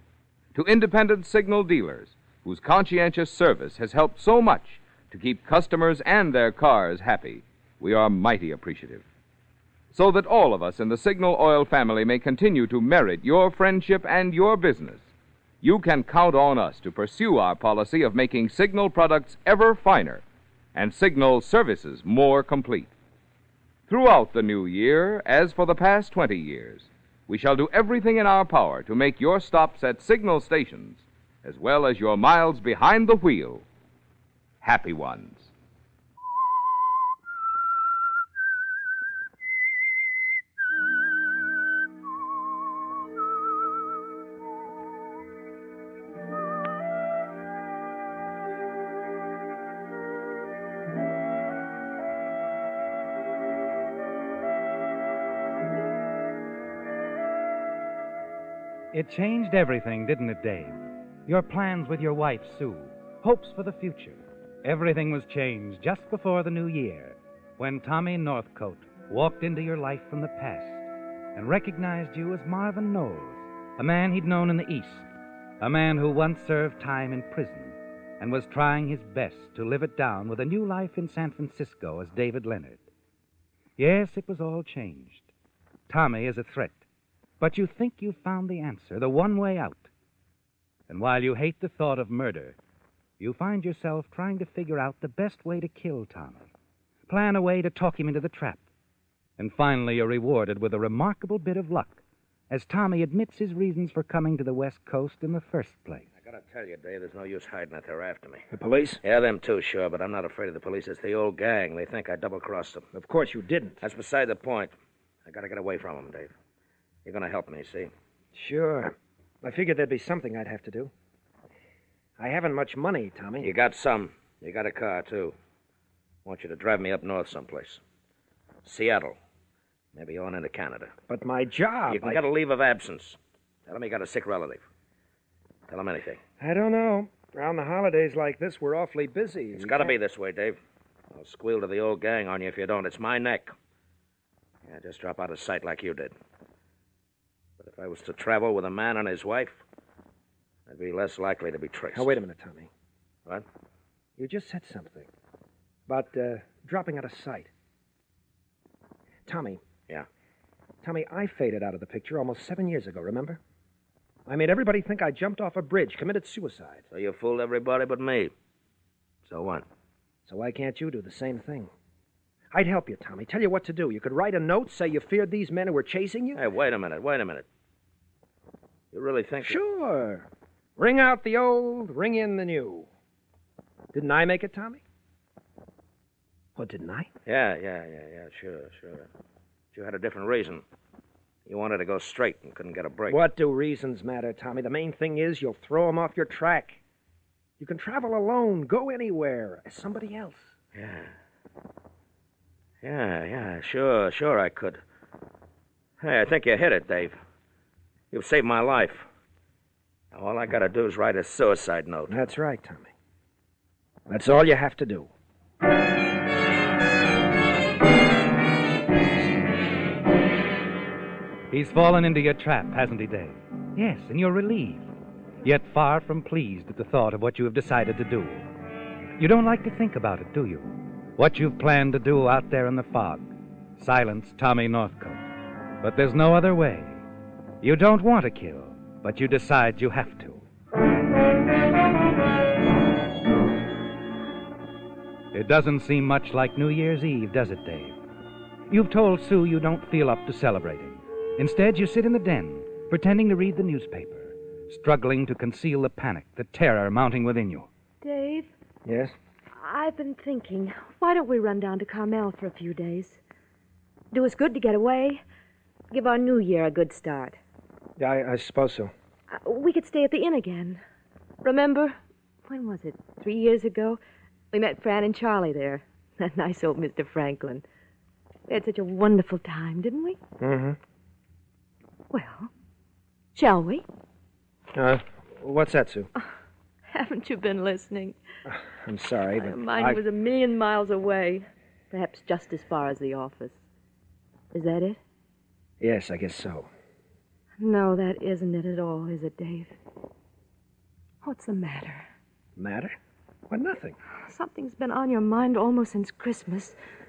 To independent Signal dealers, whose conscientious service has helped so much to keep customers and their cars happy, we are mighty appreciative. So that all of us in the Signal Oil family may continue to merit your friendship and your business, you can count on us to pursue our policy of making Signal products ever finer and Signal services more complete. Throughout the new year, as for the past 20 years, we shall do everything in our power to make your stops at Signal stations, as well as your miles behind the wheel, happy ones. It changed everything, didn't it, Dave? Your plans with your wife, Sue, hopes for the future. Everything was changed just before the new year when Tommy Northcote walked into your life from the past and recognized you as Marvin Knowles, a man he'd known in the East, a man who once served time in prison and was trying his best to live it down with a new life in San Francisco as David Leonard. Yes, it was all changed. Tommy is a threat, but you think you've found the answer, the one way out. And while you hate the thought of murder, you find yourself trying to figure out the best way to kill Tommy, plan a way to talk him into the trap. And finally, you're rewarded with a remarkable bit of luck as Tommy admits his reasons for coming to the West Coast in the first place. I gotta tell you, Dave, there's no use hiding that they're after me. The police? Yeah, them too, sure, but I'm not afraid of the police. It's the old gang. They think I double crossed them. Of course you didn't. That's beside the point. I gotta get away from them, Dave. You're gonna help me, see? Sure. I figured there'd be something I'd have to do. I haven't much money, Tommy. You got some. You got a car, too. want you to drive me up north someplace. Seattle. Maybe on into Canada. But my job. you can I... get a leave of absence. Tell him you got a sick relative. Tell him anything. I don't know. Around the holidays like this, we're awfully busy. It's got to be this way, Dave. I'll squeal to the old gang on you if you don't. It's my neck. Yeah, just drop out of sight like you did. But if I was to travel with a man and his wife, I'd be less likely to be traced. Now, wait a minute, Tommy. What? You just said something about uh, dropping out of sight. Tommy. Yeah. Tommy, I faded out of the picture almost seven years ago, remember? I made everybody think I jumped off a bridge, committed suicide. So you fooled everybody but me. So what? So why can't you do the same thing? I'd help you, Tommy. Tell you what to do. You could write a note, say you feared these men who were chasing you. Hey, wait a minute. Wait a minute. You really think? Sure. Ring out the old, ring in the new. Didn't I make it, Tommy? What, didn't I? Yeah, yeah, yeah, yeah. Sure, sure. But you had a different reason. You wanted to go straight and couldn't get a break. What do reasons matter, Tommy? The main thing is you'll throw throw 'em off your track. You can travel alone, go anywhere as somebody else. Yeah. Yeah, yeah, sure, sure I could. Hey, I think you hit it, Dave. You've saved my life. Now, all I gotta do is write a suicide note. That's right, Tommy. That's all you have to do. He's fallen into your trap, hasn't he, Dave? Yes, and you're relieved, yet far from pleased at the thought of what you have decided to do. You don't like to think about it, do you? What you've planned to do out there in the fog silence Tommy Northcote. But there's no other way. You don't want to kill, but you decide you have to. It doesn't seem much like New Year's Eve, does it, Dave? You've told Sue you don't feel up to celebrating. Instead, you sit in the den, pretending to read the newspaper, struggling to conceal the panic, the terror mounting within you. Dave, Yes? I've been thinking, why don't we run down to Carmel for a few days? Do us good to get away. Give our new year a good start. I, I suppose so. Uh, we could stay at the inn again. Remember? When was it? Three years ago? We met Fran and Charlie there. That nice old Mr. Franklin. We had such a wonderful time, didn't we? Mm-hmm. Well, shall we? Uh, what's that, Sue? Haven't you been listening? I'm sorry, but Mine I... was a million miles away. Perhaps just as far as the office. Is that it? Yes, I guess so. No, that isn't it at all, is it, Dave? What's the matter? Matter? Why, nothing. Something's been on your mind almost since Christmas.